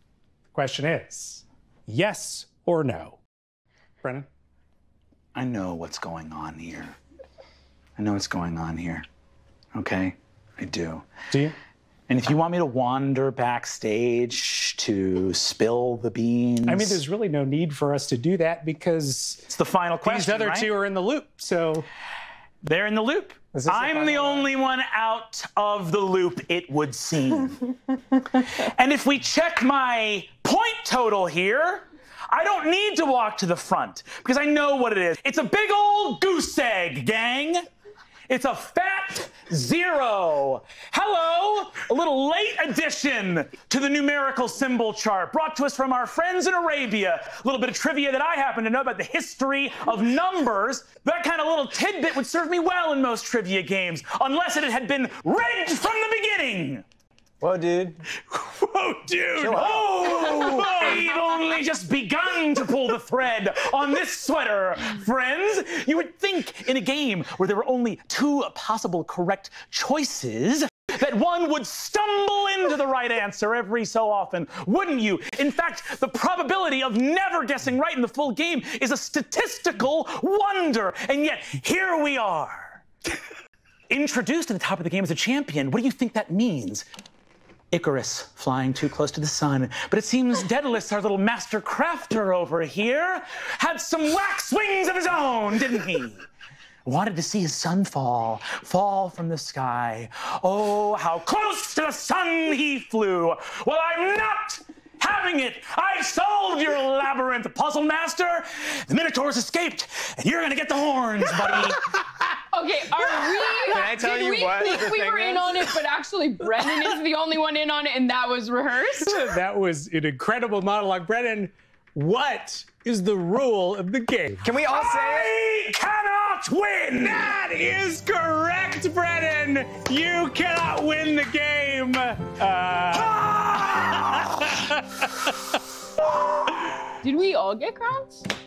the question is yes or no? Brennan? I know what's going on here. I know what's going on here. Okay? I do. Do you? And if you want me to wander backstage to spill the beans. I mean, there's really no need for us to do that because it's the final question. These other right? two are in the loop, so. They're in the loop. I'm the only one out of the loop, it would seem. and if we check my point total here, I don't need to walk to the front because I know what it is. It's a big old goose egg, gang. It's a fat zero. Hello, a little late addition to the numerical symbol chart brought to us from our friends in Arabia. A little bit of trivia that I happen to know about the history of numbers. That kind of little tidbit would serve me well in most trivia games, unless it had been rigged from the beginning. Whoa, dude. Whoa, dude. Oh, we've only just begun to pull the thread on this sweater, friends. You would think in a game where there were only two possible correct choices that one would stumble into the right answer every so often, wouldn't you? In fact, the probability of never guessing right in the full game is a statistical wonder. And yet, here we are. Introduced at the top of the game as a champion, what do you think that means? Icarus flying too close to the sun. But it seems Daedalus, our little master crafter over here, had some wax wings of his own, didn't he? Wanted to see his sun fall, fall from the sky. Oh, how close to the sun he flew. Well, I'm not having it. I solved your labyrinth, puzzle master. The Minotaurs escaped, and you're gonna get the horns, buddy. Okay, are we? Can I tell did you we what think we thing were in on it, but actually Brennan is the only one in on it, and that was rehearsed? That was an incredible monologue. Brennan, what is the rule of the game? Can we all say I it? cannot win. That is correct, Brennan. You cannot win the game. Uh, Did we all get crowns?